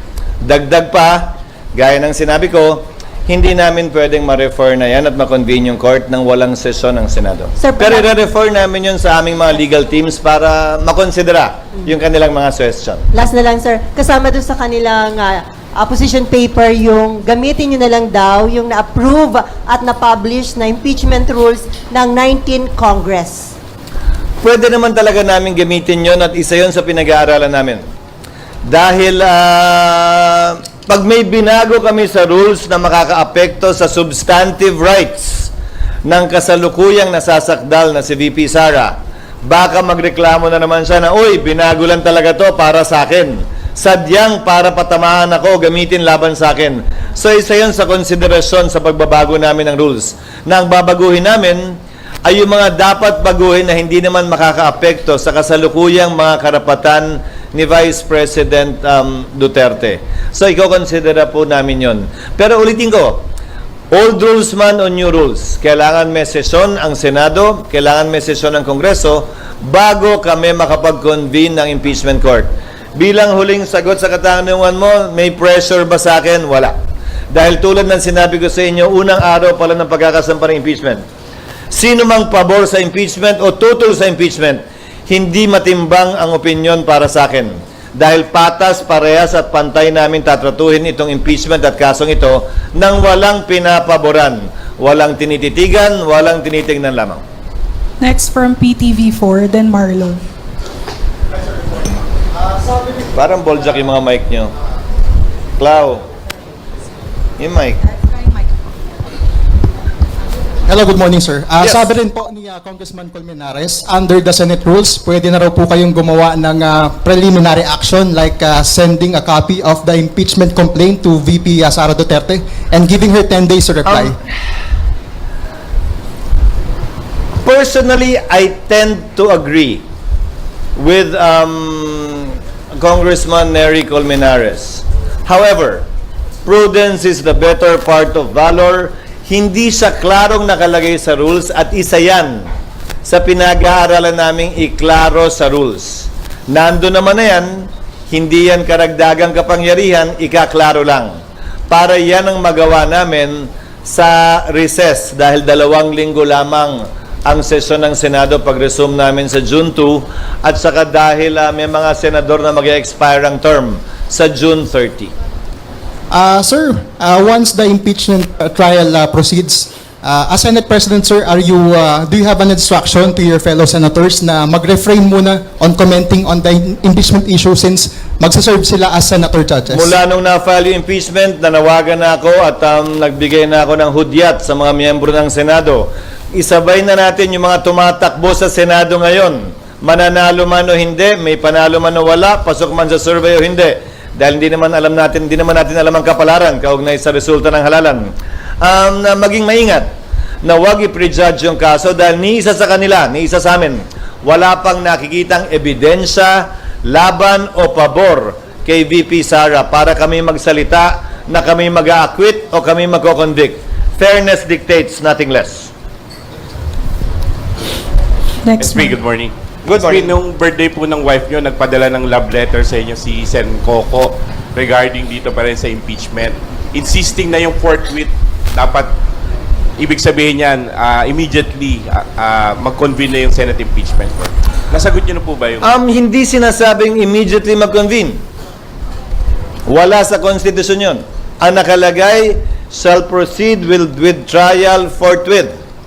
Dagdag pa, gaya ng sinabi ko, hindi namin pwedeng ma-refer na yan at ma-convene yung court ng walang sesyon ng Senado. Sir, Pero i-refer namin yun sa aming mga legal teams para makonsidera yung kanilang mga suggestion. Last na lang, sir. Kasama doon sa kanilang ah, position paper, yung gamitin nyo na lang daw yung na-approve at na-publish na impeachment rules ng 19 Congress. Pwede naman talaga namin gamitin yon at isa yon sa pinag-aaralan namin. Dahil ah, pag may binago kami sa rules na makakaapekto sa substantive rights ng kasalukuyang nasasakdal na si VP Sara, baka magreklamo na naman siya na, Uy, binago lang talaga to para sa akin. Sadyang para patamaan ako, gamitin laban sa akin. So isa yon sa konsiderasyon sa pagbabago namin ng rules. Na ang babaguhin namin ay yung mga dapat baguhin na hindi naman makakaapekto sa kasalukuyang mga karapatan ni Vice President um, Duterte. So, iko-considera po namin yon. Pero ulitin ko, old rules man o new rules, kailangan may sesyon ang Senado, kailangan may sesyon ang Kongreso bago kami makapag-convene ng impeachment court. Bilang huling sagot sa katanungan mo, may pressure ba sa akin? Wala. Dahil tulad ng sinabi ko sa inyo, unang araw pala ng pagkakasampa ng impeachment, Sino mang pabor sa impeachment o tutol sa impeachment, hindi matimbang ang opinion para sa akin. Dahil patas, parehas at pantay namin tatratuhin itong impeachment at kasong ito nang walang pinapaboran, walang tinititigan, walang tinitingnan lamang. next from PTV4, then Marlon. Parang boljak yung mga mic nyo. Clau, yung mic. Hello, good morning, sir. Ah, Yes. Sabi rin po ni ah, Congressman Colmenares, under the Senate rules, pwede na raw po kayong gumawa ng ah, preliminary action like ah, sending a copy of the impeachment complaint to VP ah, Sara Duterte and giving her 10 days to reply. Um, Personally, I tend to agree with um, Congressman Nery Colmenares. However, prudence is the better part of valor. Hindi siya klarong nakalagay sa rules at isa yan sa pinag-aaralan naming iklaro sa rules. Nando naman na yan, hindi yan karagdagang kapangyarihan, ikaklaro lang. Para yan ang magawa namin sa recess dahil dalawang linggo lamang ang sesyon ng Senado pag-resume namin sa June 2 at saka dahil ah, may mga senador na mag-expire ang term sa June 30. Ah, sir, ah, once the impeachment ah, trial ah, proceeds, ah, as Senate President, sir, are you ah, do you have an instruction to your fellow senators na mag-refrain muna on commenting on the impeachment issue since magsaserve sila as senator judges? Mula nung na-file yung impeachment, nanawagan na ako at um, nagbigay na ako ng hudyat sa mga miyembro ng Senado. Isabay na natin yung mga tumatakbo sa Senado ngayon. Mananalo man o hindi, may panalo man o wala, pasok man sa survey o hindi. Dahil hindi naman alam natin, hindi naman natin alam ang kapalaran kaugnay sa resulta ng halalan. Um, na maging maingat na huwag i-prejudge yung kaso dahil ni isa sa kanila, ni isa sa amin, wala pang nakikitang ebidensya, laban o pabor kay VP Sara para kami magsalita na kami mag-acquit o kami magko-convict. Fairness dictates nothing less. Next, ma'am. good morning. Good morning. Nung birthday po ng wife nyo, nagpadala ng love letter sa inyo si Sen Coco regarding dito pa rin sa impeachment. Insisting na yung forthwith dapat ibig sabihin yan, ah, immediately ah, ah, mag-convene na yung Senate impeachment court. Nasagot nyo na po ba yung... Um, hindi sinasabing immediately mag-convene. Wala sa konstitusyon yun. Ang nakalagay, shall proceed with, with trial forthwith.